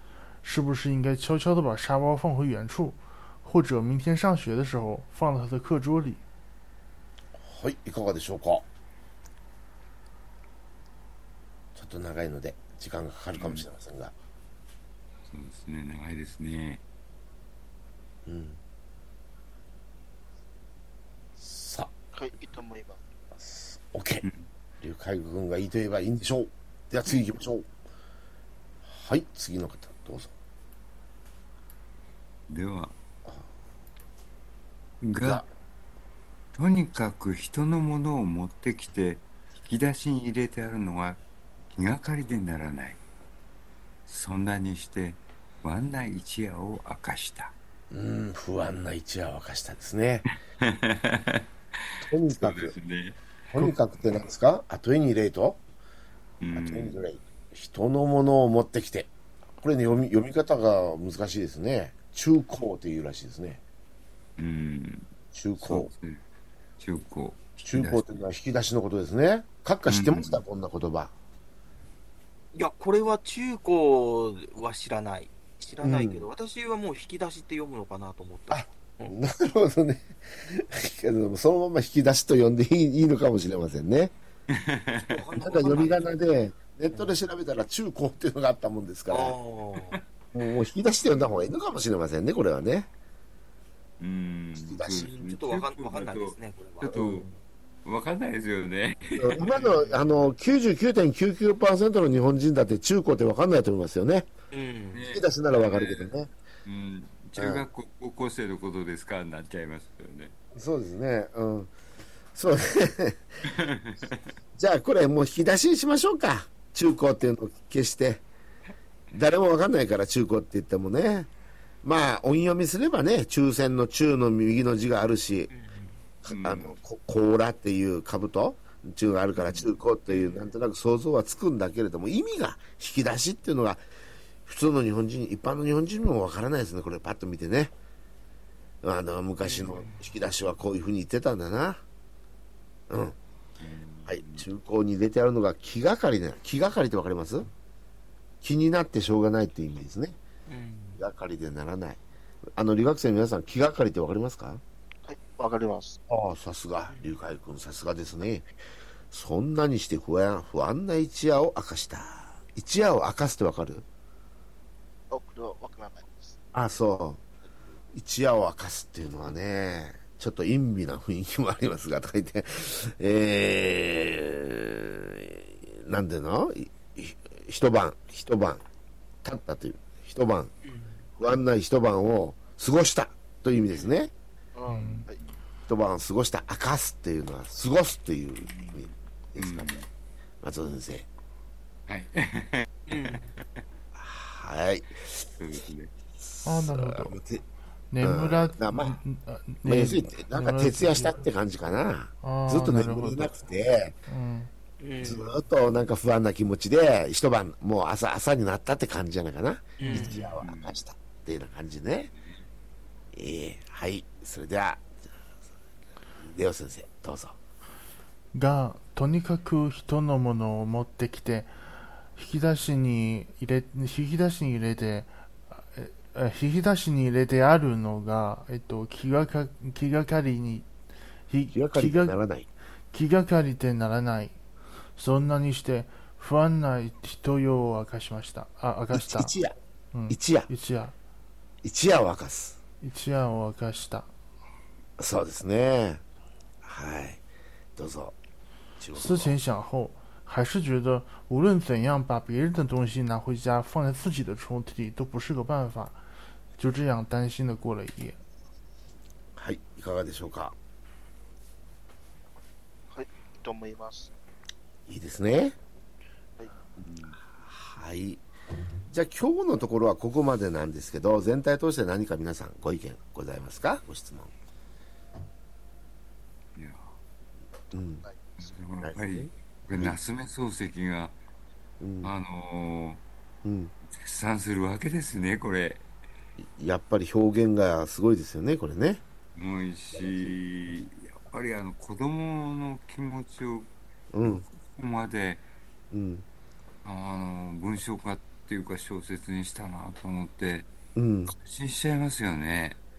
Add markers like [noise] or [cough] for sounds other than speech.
是不是应该悄悄地把沙包放回原处？或者明天上学的时候放到他的课桌里？はい、いかがでしょうか？ちょっと長いので、時間がかかるかもしれませんが。そうですね長いですねうん。さはい、いいと思います。あ、OK。劉海軍がいいと言えばいいんでしょう。では次行きましょう。はい、次の方、どうぞ。ではがが、とにかく人のものを持ってきて引き出しに入れてあるのは気がかりでならないそんなにして不安な一夜を明かしたうーん、不安な一夜を明かしたですね。[laughs] とにかく、ね、とにかくって何ですか？あとエニレイトうあとエニん、レイト。人のものを持ってきて。これね、読み読み方が難しいですね。中高っていうらしいですね。うん、中高ね中高中高っていうのは引き出しのことですね。閣下知ってました、こんな言葉。いや、これは中高は知らない。知らないけど、私はもう引き出しって読むのかなと思って。あなるほどね。けどそのまま引き出しと呼んでいい [laughs] いいのかもしれませんね。なんか読み仮名で、ネットで調べたら中高っていうのがあったもんですから、あもうもう引き出しって呼んだ方がいいのかもしれませんね、これはね。うん引き出しあ、ちょっとわかんわかんないですね、これちょは。っとわかんないですよね今のあの99.99%の日本人だって中高って分かんないと思いますよね。うん。引き出しなら分かるけどね。うん、中学校、高校生のことですかになっちゃいますよね。そうですね。うん。そうね。[laughs] じゃあこれもう引き出しにしましょうか。中高っていうのを消して。誰も分かんないから中高って言ってもね。まあ音読みすればね、抽選の中の右の字があるし、うんあの、こ甲羅っていう兜中があるから中高っていうなんとなく想像はつくんだけれども、意味が引き出しっていうのが普通の日本人、一般の日本人にも分からないですね。これパッと見てね。あの、昔の引き出しはこういうふうに言ってたんだな。うん。はい。中高に入れてあるのが気がかりね。気がかりってわかります？気になってしょうがないっていう意味ですね。うん気がかりでならない。あの、留学生の皆さん、気がかりってわかりますか？はい、わかります。ああ、さすが。龍海君、さすがですね。そんなにして不安、不安な一夜を明かした。一夜を明かすってわかる？あ、これはわからないです。あそう。一夜を明かすっていうのはね、ちょっと陰微な雰囲気もありますが、とか言って、えー、なんでの？一晩、一晩、経ったという、一晩、不安な一晩を過ごしたという意味ですね。うん。はい。一晩過ごした、明かすっていうのは、過ごすっていう意味ですかね。松尾先はい。生。はい。そうですね。あなるほど。て眠ら、うんまあまあんあまあ、要するに、なんか徹夜したって感じかな。ずっと眠れなくて、うんうんずっとなんか不安な気持ちで、一晩、もう朝、朝になったって感じじゃないかな。うん一夜を明かしたっていうような感じね。ええはい。それでは、レオ先生、どうぞ。がとにかく人のものを持ってきて引き出しに入れ引き出しに入れてええ引き出しに入れてあるのが、えっと、気がか気がかりにひ気がかりにならない？気がかりでならないそんなにして不安な人よを明かしましたあ明かした一夜、うん一夜、一夜一夜を明かす。一夜を明かしたそうですね。はい。どうぞ。思前想后，还是觉得无论怎样把别人的东西拿回家放在自己的抽屉里都不是个办法。就这样担心的过了一夜。はい、いかがでしょうか？と思います。いいですね。はい。じゃあ今日のところはここまでなんですけど、全体通して何か皆さんご意見ございますか？ご質問。いやうん。やっぱりこれ夏目漱石がうん。あのうん、ー絶賛するわけですねこれやっぱり表現がすごいですよね、これね。もいしやっぱりあの子供の気持ちをうん。ここまでうん。あの文章化っていうか小説にしたなと思ってうん。感心しちゃいますよね